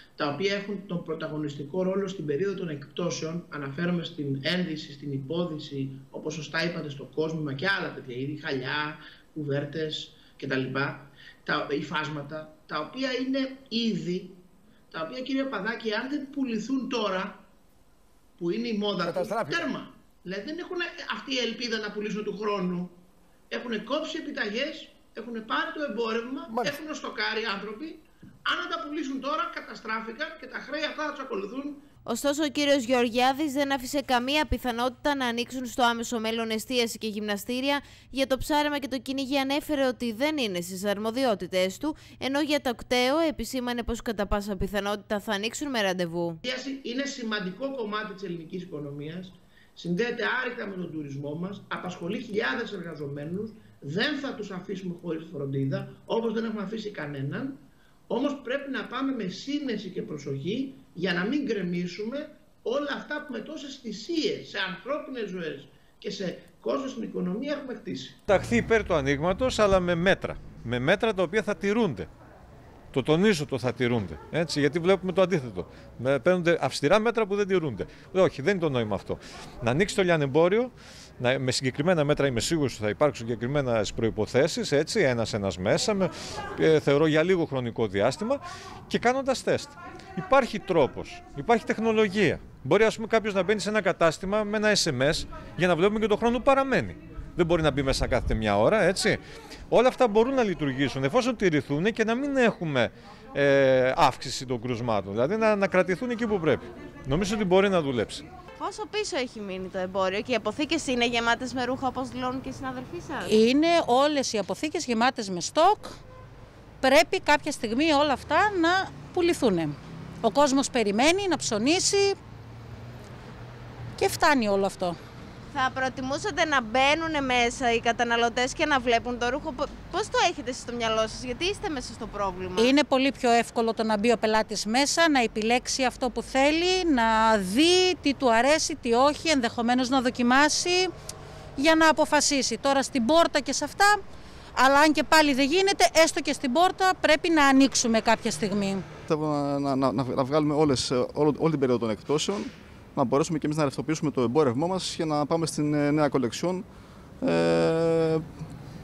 τα οποία έχουν τον πρωταγωνιστικό ρόλο στην περίοδο των εκπτώσεων, αναφέρομαι στην ένδυση, στην υπόδηση, όπως σωστά είπατε στο κόσμο, και άλλα τέτοια είδη, χαλιά, κουβέρτες κτλ. Τα υφάσματα, τα οποία είναι είδη, τα οποία κύριε Παδάκη, αν δεν πουληθούν τώρα, που είναι η μόδα του, τέρμα. Δηλαδή δεν έχουν αυτή η ελπίδα να πουλήσουν του χρόνου έχουν κόψει επιταγές, έχουν πάρει το εμπόρευμα, Μάλιστα. έχουν στοκάρει άνθρωποι. Αν τα πουλήσουν τώρα, καταστράφηκαν και τα χρέη αυτά θα τους ακολουθούν. Ωστόσο, ο κύριος Γεωργιάδης δεν άφησε καμία πιθανότητα να ανοίξουν στο άμεσο μέλλον εστίαση και γυμναστήρια. Για το ψάρεμα και το κυνήγι ανέφερε ότι δεν είναι στις αρμοδιότητε του, ενώ για το κταίο επισήμανε πως κατά πάσα πιθανότητα θα ανοίξουν με ραντεβού. Είναι σημαντικό κομμάτι της ελληνικής οικονομίας συνδέεται άρρηκτα με τον τουρισμό μας, απασχολεί χιλιάδες εργαζομένους, δεν θα τους αφήσουμε χωρίς φροντίδα, όπως δεν έχουμε αφήσει κανέναν, όμως πρέπει να πάμε με σύνεση και προσοχή για να μην γκρεμίσουμε όλα αυτά που με τόσες θυσίες σε ανθρώπινες ζωές και σε κόσμος στην οικονομία έχουμε χτίσει. Ταχθεί υπέρ του ανοίγματος, αλλά με μέτρα. Με μέτρα τα οποία θα τηρούνται. Το τονίζω το θα τηρούνται. Έτσι, γιατί βλέπουμε το αντίθετο. Παίρνονται αυστηρά μέτρα που δεν τηρούνται. Όχι, δεν είναι το νόημα αυτό. Να ανοίξει το λιανεμπόριο, να, με συγκεκριμένα μέτρα είμαι σίγουρος ότι θα υπάρξουν συγκεκριμένες προποθέσει, έτσι, ένα-ένα μέσα, με, ε, θεωρώ για λίγο χρονικό διάστημα και κάνοντας τεστ. Υπάρχει τρόπος, υπάρχει τεχνολογία. Μπορεί, ας πούμε, κάποιος να μπαίνει σε ένα κατάστημα με ένα SMS για να βλέπουμε και το χρόνο που παραμένει δεν μπορεί να μπει μέσα κάθε μια ώρα, έτσι. Όλα αυτά μπορούν να λειτουργήσουν εφόσον τηρηθούν και να μην έχουμε ε, αύξηση των κρουσμάτων, δηλαδή να, να κρατηθούν εκεί που πρέπει. Νομίζω ότι μπορεί να δουλέψει. Πόσο πίσω έχει μείνει το εμπόριο και οι αποθήκες είναι γεμάτες με ρούχα όπως δηλώνουν και οι συναδελφοί σας; Είναι όλες οι αποθήκες γεμάτες με στόκ. Πρέπει κάποια στιγμή όλα αυτά να πουληθούν. Ο κόσμος περιμένει να ψωνίσει και φτάνει όλο αυτό. Θα προτιμούσατε να μπαίνουν μέσα οι καταναλωτές και να βλέπουν το ρούχο. Π- Πώς το έχετε εσείς στο μυαλό σας, γιατί είστε μέσα στο πρόβλημα; Είναι πολύ πιο εύκολο το να μπει ο πελάτης μέσα, να επιλέξει αυτό που θέλει, να δει τι του αρέσει, τι όχι, ενδεχομένως να δοκιμάσει για να αποφασίσει. Τώρα στην πόρτα και σε αυτά, αλλά αν και πάλι δεν γίνεται, έστω και στην πόρτα πρέπει να ανοίξουμε κάποια στιγμή. Θέλω να, να, να, να βγάλουμε όλες, ε, όλο, όλη την περίοδο των εκπτώσεων, να μπορέσουμε και εμείς να ρευτοποιήσουμε το εμπόρευμό μας για να πάμε στην ε, νέα κολεξιόν ε,